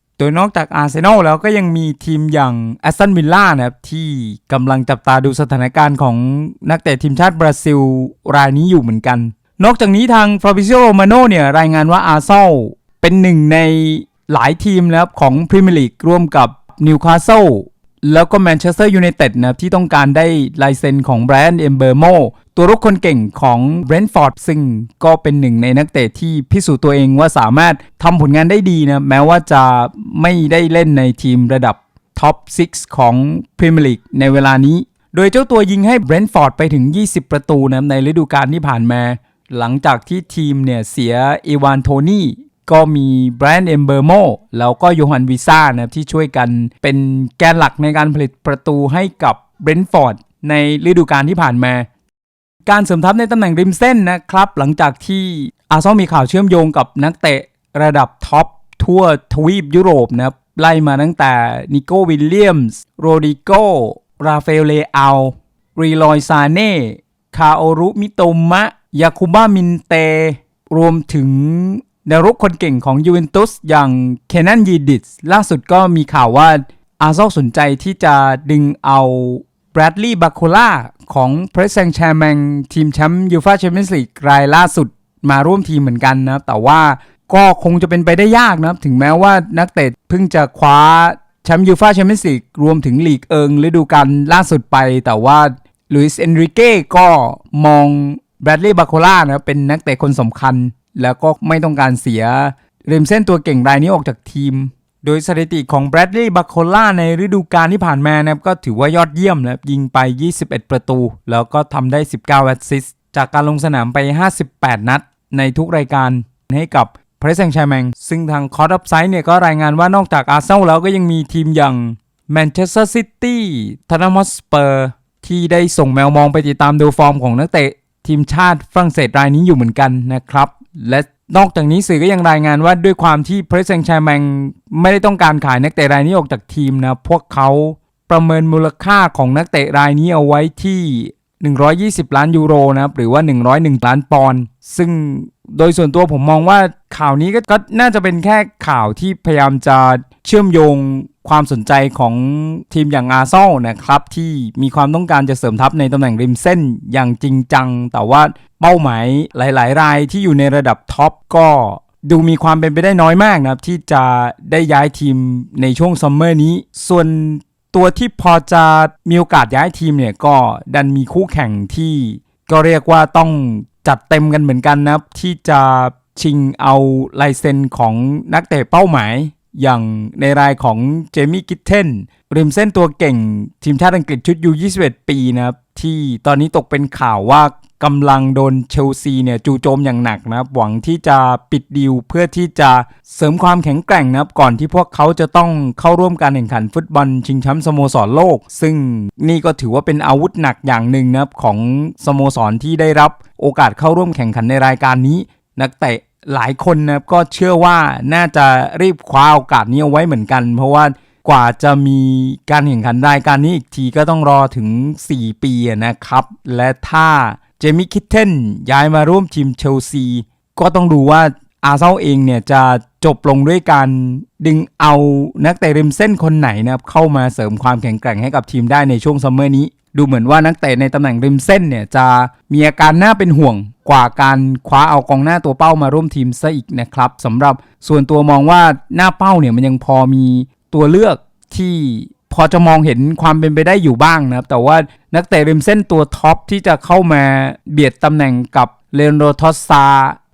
โดยนอกจากอาร์เซนอลแล้วก็ยังมีทีมอย่างแอสตันวิลล่านะครับที่กำลังจับตาดูสถานการณ์ของนักเตะทีมชาติบราซิลรายนี้อยู่เหมือนกัน นอกจากนี้ทางฟาบิ i ิโอโรมาโนเนี่ยรายงานว่าอาร์เซลเป็นหนึ่งในหลายทีมนะครับของพรีเมียร์ลีกร่วมกับนิวคาสเซิลแล้วก็แมนเชสเตอร์ยูไนเต็ดนะครับที่ต้องการได้ลายเซ็นของแบรนด์เอมเบอร์โมตัวรุกคนเก่งของเบรนท์ฟอร์ดซึ่งก็เป็นหนึ่งในนักเตะที่พิสูจน์ตัวเองว่าสามารถทำผลงานได้ดีนะแม้ว่าจะไม่ได้เล่นในทีมระดับท็อป 6 ของพรีเมียร์ลีกในเวลานี้ โดยเจ้าตัวยิงให้เบรนท์ฟอร์ดไปถึง 20 ประตูนะในฤดูกาลที่ผ่านมา หลังจากที่ทีมเนี่ยเสียอีวานโทนี่ก็มีแบรนด์เอมเบอร์โมแล้วก็โยฮันวิซ่านะครับที่ช่วยกันเป็นแกนหลักในการผลิตประตูให้กับเบรนท์ฟอร์ดในฤดูกาลที่ผ่านมา การเสริมทัพในตำแหน่งริมเส้นนะครับ หลังจากที่อาร์ซอลมีข่าวเชื่อมโยงกับนักเตะระดับท็อปทั่วทวีปยุโรปนะครับไล่มาตั้งแต่นิโก้วิลเลียมส์โรดิโกราฟาเอลเลอาลรีลอยซาเน่คาโอรุมิโตมะ ยาคุบ้ามินเต รวมถึงแนรุกคนเก่งของยูเวนตุสอย่างเคนนันยีดิสล่าสุดก็มีข่าวว่าอาร์เซนอลสนใจที่จะดึงเอาแบรดลีย์บาโคล่าของเพรสเซงแชร์แมงทีมแชมป์ยูฟาแชมเปี้ยนส์ลีกรายล่าสุดมาร่วมทีมเหมือนกันนะ แต่ว่าก็คงจะเป็นไปได้ยากนะ ถึงแม้ว่านักเตะเพิ่งจะคว้าแชมป์ยูฟาแชมเปี้ยนส์ลีกรวมถึงลีกเอิงฤดูกาลล่าสุดไป แต่ว่าลุยส์เอนริเก้ก็มอง แบรดลีย์บาโคล่านะเป็นนักเตะคนสำคัญ แล้วก็ไม่ต้องการเสียริมเส้นตัวเก่งรายนี้ออกจากทีม โดยสถิติของแบรดลีย์บาโคล่าในฤดูกาลที่ผ่านมานะครับก็ถือว่ายอดเยี่ยมนะครับยิงไป 21 ประตู แล้วก็ทำได้ 19 แอสซิสต์จากการลงสนามไป 58 นัด ในทุกรายการให้กับเพรสเซงชร์แมง ซึ่งทางคอร์ดอ f ไซด์เนี่ยก็รายงานว่านอกจากอาร์เซนอลแล้วก็ยังมีทีมอย่างแมนเชสเตอร์ซิตี้ทนามอสเปอร์ที่ได้ส่งแมวมองไปติดตามดูฟอร์มของนักเตะ ทีมชาติฝรั่งเศสรายนี้อยู่เหมือนกันนะครับ และนอกจากนี้สื่อก็ยังรายงานว่าด้วยความที่เพรสเซงแชร์แมงไม่ได้ต้องการขายนักเตะรายนี้ออกจากทีมนะ พวกเขาประเมินมูลค่าของนักเตะรายนี้เอาไว้ที่ 120 ล้านยูโรนะครับหรือว่า 101 ล้านปอนด์ซึ่งโดยส่วนตัวผมมองว่าข่าวนี้ก็ก็น่าจะเป็นแค่ข่าวที่พยายามจะเชื่อมโยง ความสนใจของทีมอย่างอาร์เซนอลนะครับ ที่มีความต้องการจะเสริมทัพในตำแหน่งริมเส้นอย่างจริงจัง แต่ว่าเป้าหมายหลาย ๆ รายที่อยู่ในระดับท็อปก็ดูมีความเป็นไปได้น้อยมากนะครับ ที่จะได้ย้ายทีมในช่วงซัมเมอร์นี้ ส่วนตัวที่พอจะมีโอกาสย้ายทีมเนี่ยก็ดันมีคู่แข่งที่ก็เรียกว่าต้องจัดเต็มกันเหมือนกันนะครับ ที่จะชิงเอาลายเซ็นของนักเตะเป้าหมาย อย่างในรายของเจมี่กิทเทนริมเส้นตัวเก่งทีมชาติอังกฤษชุดยู21 ปีนะครับ ที่ตอนนี้ตกเป็นข่าวว่ากำลังโดนเชลซีเนี่ยจู่โจมอย่างหนักนะครับ หวังที่จะปิดดีลเพื่อที่จะเสริมความแข็งแกร่งนะครับ ก่อนที่พวกเขาจะต้องเข้าร่วมการแข่งขันฟุตบอลชิงแชมป์สโมสรโลก ซึ่งนี่ก็ถือว่าเป็นอาวุธหนักอย่างหนึ่งนะครับของสโมสรที่ได้รับโอกาสเข้าร่วมแข่งขันในรายการนี้ นักเตะ หลายคนนะครับก็เชื่อว่าน่าจะรีบคว้าโอกาสนี้เอาไว้เหมือนกัน เพราะว่ากว่าจะมีการแข่งขันรายการนี้อีกทีก็ต้องรอถึง 4 ปีนะครับ และถ้าเจมี่คิทเทนย้ายมาร่วมทีมเชลซี ก็ต้องดูว่าอาเซนอลเองเนี่ยจะจบลงด้วยการดึงเอานักเตะริมเส้นคนไหนนะครับเข้ามาเสริมความแข็งแกร่งให้กับทีมได้ในช่วงซัมเมอร์นี้ ดูเหมือนว่านักเตะในตำแหน่งริมเส้นเนี่ยจะมีอาการน่าเป็นห่วงกว่าการคว้าเอากองหน้าตัวเป้ามาร่วมทีมซะอีกนะครับสำหรับส่วนตัวมองว่าหน้าเป้าเนี่ยมันยังพอมีตัวเลือกที่พอจะมองเห็นความเป็นไปได้อยู่บ้างนะครับ แต่ว่านักเตะริมเส้นตัวท็อปที่จะเข้ามาเบียดตำแหน่งกับเลนโรทอสซา